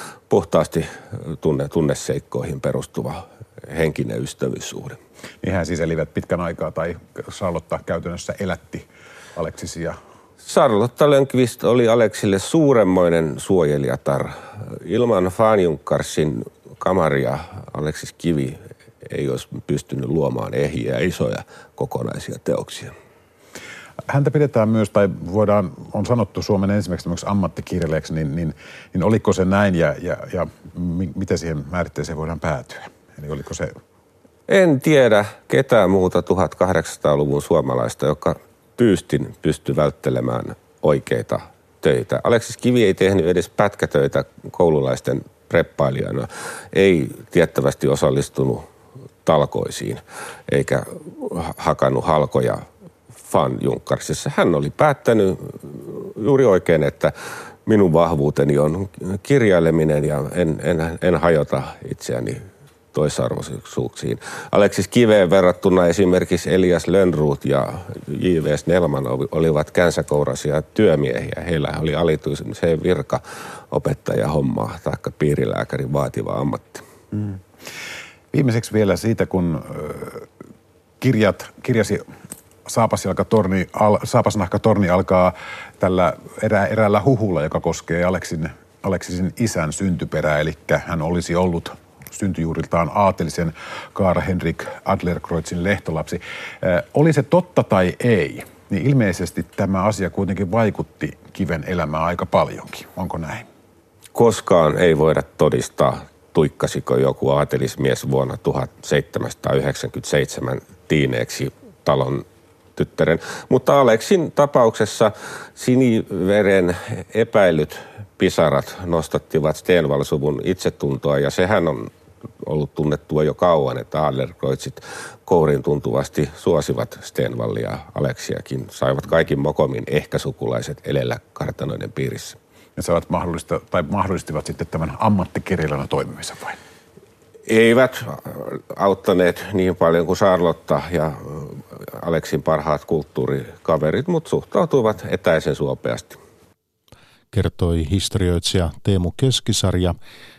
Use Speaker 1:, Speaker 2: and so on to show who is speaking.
Speaker 1: puhtaasti tunne, tunneseikkoihin perustuva henkinen ystävyyssuhde.
Speaker 2: Niin hän siis elivät pitkän aikaa tai Charlotta käytännössä elätti Aleksisia
Speaker 1: Charlotta Lönkvist oli Aleksille suuremmoinen suojelijatar. Ilman Fanjunkarsin kamaria Aleksis Kivi ei olisi pystynyt luomaan ehjiä isoja kokonaisia teoksia.
Speaker 2: Häntä pidetään myös, tai voidaan, on sanottu Suomen ensimmäiseksi ammattikirjailijaksi, niin, niin, niin oliko se näin ja, ja, ja miten siihen määritteeseen voidaan päätyä? Eli oliko se...
Speaker 1: En tiedä ketään muuta 1800-luvun suomalaista, joka tyystin pystyi välttelemään oikeita töitä. Aleksis Kivi ei tehnyt edes pätkätöitä koululaisten preppailijana. Ei tiettävästi osallistunut talkoisiin eikä hakannut halkoja fanjunkkarisessa. Hän oli päättänyt juuri oikein, että minun vahvuuteni on kirjaileminen ja en, en, en hajota itseäni toisarvoisuuksiin. Aleksis Kiveen verrattuna esimerkiksi Elias Lönnruut ja J.V. Snellman olivat känsäkourasia työmiehiä. Heillä oli alituisen se virka opettaja hommaa tai piirilääkärin vaativa ammatti. Mm.
Speaker 2: Viimeiseksi vielä siitä, kun kirjat, kirjasi Saapasnahka-torni, al, Saapasnahka-torni alkaa tällä erä, eräällä huhulla, joka koskee Aleksin, Aleksisin isän syntyperää, eli hän olisi ollut syntyjuuriltaan aatelisen Kaara Henrik Adlerkreuzin lehtolapsi. Oli se totta tai ei, niin ilmeisesti tämä asia kuitenkin vaikutti Kiven elämään aika paljonkin. Onko näin?
Speaker 1: Koskaan ei voida todistaa, tuikkasiko joku aatelismies vuonna 1797 tiineeksi talon tyttären. Mutta Aleksin tapauksessa siniveren epäilyt pisarat nostattivat Stenvalsuvun itsetuntoa ja sehän on ollut tunnettua jo kauan, että Adlerkreuzit kourin tuntuvasti suosivat Stenvallia ja Aleksiakin. Saivat kaikin mokomin ehkä sukulaiset elellä kartanoiden piirissä.
Speaker 2: Ja saavat mahdollista, tai mahdollistivat sitten tämän ammattikirjailijana toimimisen vai?
Speaker 1: Eivät auttaneet niin paljon kuin Charlotta ja Aleksin parhaat kulttuurikaverit, mutta suhtautuivat etäisen suopeasti.
Speaker 3: Kertoi historioitsija Teemu Keskisarja